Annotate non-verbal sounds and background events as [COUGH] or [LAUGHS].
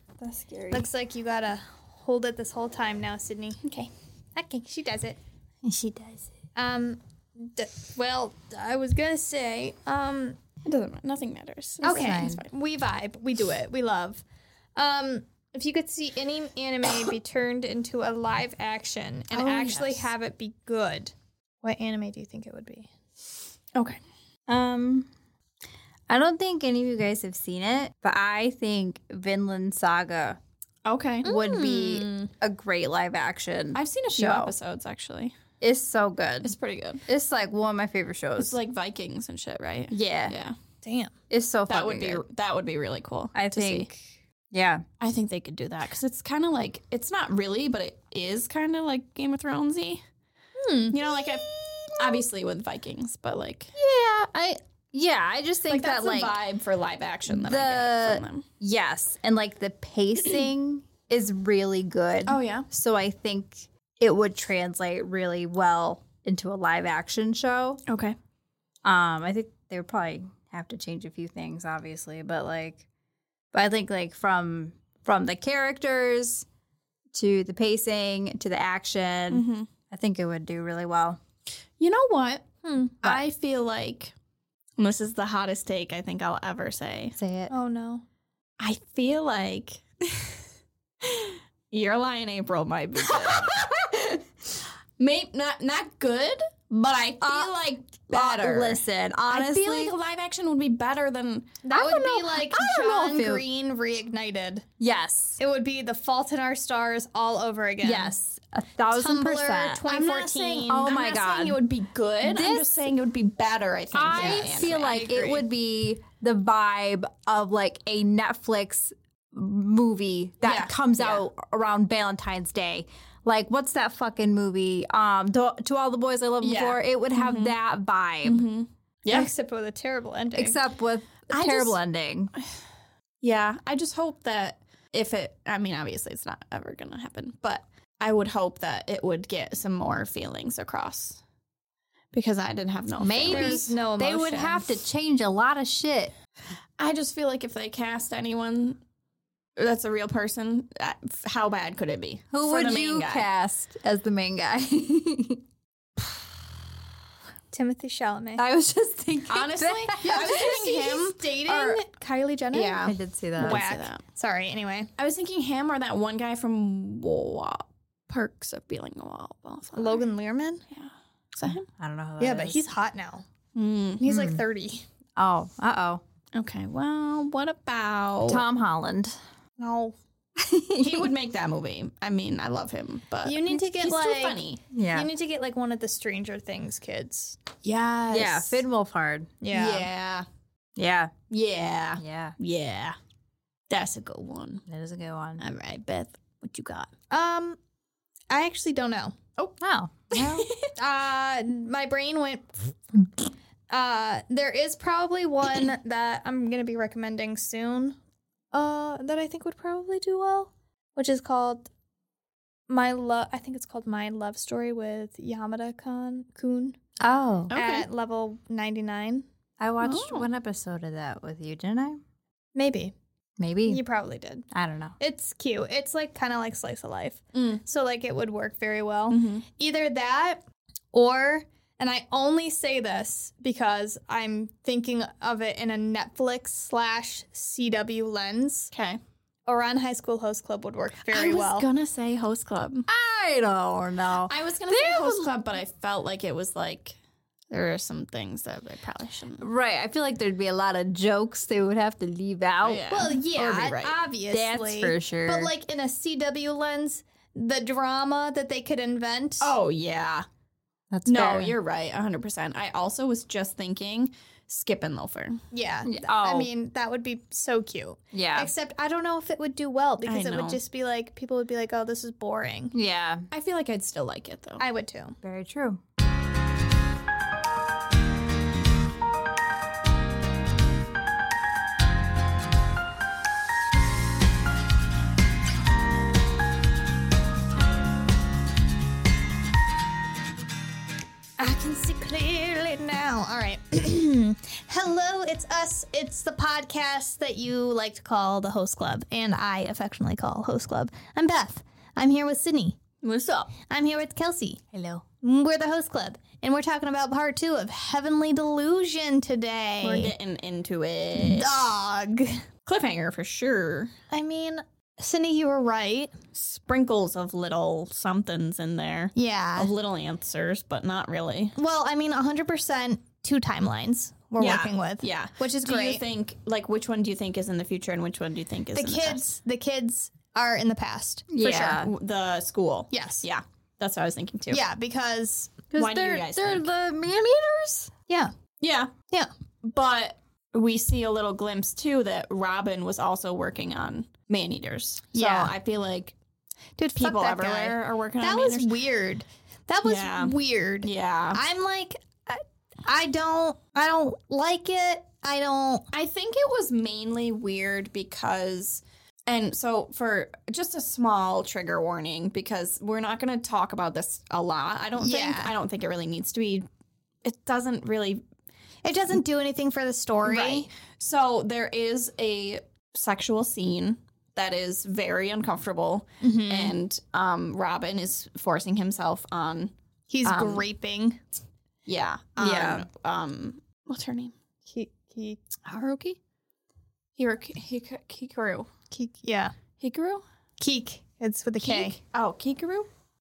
That's scary. Looks like you gotta hold it this whole time now, Sydney. Okay. Okay, she does it. And she does it. Um, d- well, I was gonna say, um, It doesn't matter. Nothing matters. It's okay, fine, It's fine. we vibe, we do it, we love. Um, if you could see any anime be turned into a live action and Oh, actually yes. have it be good, what anime do you think it would be? Okay. Um, I don't think any of you guys have seen it, but I think Vinland Saga Okay. would Mm. be a great live action. I've seen a few Show. episodes actually. It's so good. It's It's, pretty good. like one of my favorite shows. It's like Vikings and shit, right? yeah, Yeah. Damn. it's so That fucking would be good. that would be really cool. I to see. think. Yeah, I think they could do that because it's kind of like it's not really, but it is kind of like Game of Thronesy. Hmm. You know, like I obviously with Vikings, but like yeah, I yeah, I just think like that that's like the vibe for live action that I get the- from them. yes, and like [CLEARS THROAT] the pacing is really good. Oh yeah, So I think it would translate really well into a live action show. okay. Um, I think they would probably have to change a few things, obviously, but like, but I think like from from the characters to the pacing to the action, hmm I think it would do really well. You know what? Hmm. I feel like and this is the hottest take I think I'll ever say. Say it. Oh no. I feel like [LAUGHS] your lion April might be good. [LAUGHS] Maybe not not good, but I feel Uh, like Uh, better. listen, honestly, I feel like live action would be better than That don't would be know- like I don't know John if it- Green reignited. yes, It would be The Fault in Our Stars all over again. yes, a thousand Tumblr, percent. 20 I'm not saying, 2014. Oh I'm my not saying God. it would be good. I'm This- just saying it would be better. I think. I than feel anime. like it agree. would be the vibe of like a Netflix movie that Yeah, comes yeah. out around Valentine's Day. Like what's that fucking movie? Um, to, to all the boys I loved Yeah. Mm-hmm. before, it would have that vibe, Mhm. Yeah. Except with a terrible ending. except with a I terrible just- ending. Yeah, I just hope that if it, I mean, obviously it's not ever going to happen, but I would hope that it would get some more feelings across because I didn't have no Maybe. feelings. There's no They would emotion. have to change a lot of shit. I just feel like if they cast anyone that's a real person, that- how bad could it be? Who For the would main you guy. cast as the main guy? [LAUGHS] Timothy Chalamet. I was just thinking. Honestly, that. I was thinking him. dating or- Kylie Jenner. Yeah. I did see that. Whack. Sorry. Anyway, I was thinking him or that one guy from Wa- Perks of Being a Wall. Wallflower. Logan Learman. Yeah. Is that him? I don't know. Who that Yeah, but is. he's hot now. Hmm. He's like thirty. oh, uh oh. Okay, well, what about. Tom Holland. No. [LAUGHS] he would make that movie. I mean, I love him, but You need to get he's like too funny. Yeah. you need to get like one of the Stranger Things kids. Yes. Yeah, Finn Wolfhard. Yeah. Yeah. Yeah. Yeah. Yeah. Yeah. That's a good one. That is a good one. All right, Beth, what you got? Um, I actually don't know. Oh. Well, Uh, my brain went. Uh, there is probably one [COUGHS] that I'm gonna be recommending soon. Uh, that I think would probably do well, which is called my love. I think it's called my love story with Yamada Khan Kun oh. Okay. at level 99. I watched Oh. one episode of that with you, didn't I? Maybe Maybe. you probably did. I don't know. It's cute. It's like kind of like slice of life. Mm. So like it would work very well. Mm-hmm. either that or and I only say this because I'm thinking of it in a Netflix slash CW lens. Okay. Oran High School Host Club would work I very was well. gonna say Host Club. I don't know. I was gonna say Host Club, but I felt like it was like there are some things that I probably shouldn't. Right. I feel like there'd be a lot of jokes they would have to leave out. Yeah. well, yeah, Or be right. obviously. That's for sure. But like in a CW lens, the drama that they could invent. Oh yeah. that's No, fair. you're right, 100. percent I also was just thinking Skip and Loafer. yeah. Yeah. I Oh. mean, that would be so cute. Yeah. Except I don't know if it would do well because it know. would just be like people would be like, "Oh, this is boring." yeah. I feel like I'd still like it though. I would too. Very true. I can see clearly now. All right. [CLEARS THROAT] Hello, it's us. It's the podcast that you like to call the Host Club, and I affectionately call Host Club. I'm Beth. I'm here with Sydney. What's up? I'm here with Kelsey. Hello. We're the Host Club, and we're talking about part two of Heavenly Delusion today. We're getting into it. Dog. Cliffhanger for sure. I mean, Sydney, you were right. Sprinkles of little somethings in there, Yeah. of little answers, but not really. Well, I mean, 100% two timelines we're Yeah. working with. Yeah. Which is Do great. you think like which one do you think is in the future and which one do you think is the in kids the kids are in the past for Yeah. sure the, past? the school? yes Yeah, that's what I was thinking too. yeah because Why Because do you they're, guys they're think? the man eaters? yeah yeah, yeah but we see a little glimpse too that Robin was also working on man eaters. So Yeah. I feel like dude fuck people that everywhere are working guy. that on was man eaters. weird that was Yeah. weird Yeah, i'm like I, I don't i don't like it i don't I think it was mainly weird because, and so for just a small trigger warning, because we're not going to talk about this a lot. I don't Yeah. think. I don't think it really needs to be. It doesn't really. it doesn't do anything for the story So there is a sexual scene that is very uncomfortable, Mhm. and um, Robin is forcing himself on. he's Um, graping Yeah. On, Yeah. Um. What's her name? Haruki. Hiroki. Hik- Hikaru. keek yeah Hikaru. keek it's with a k Keek? Oh, Kikaru?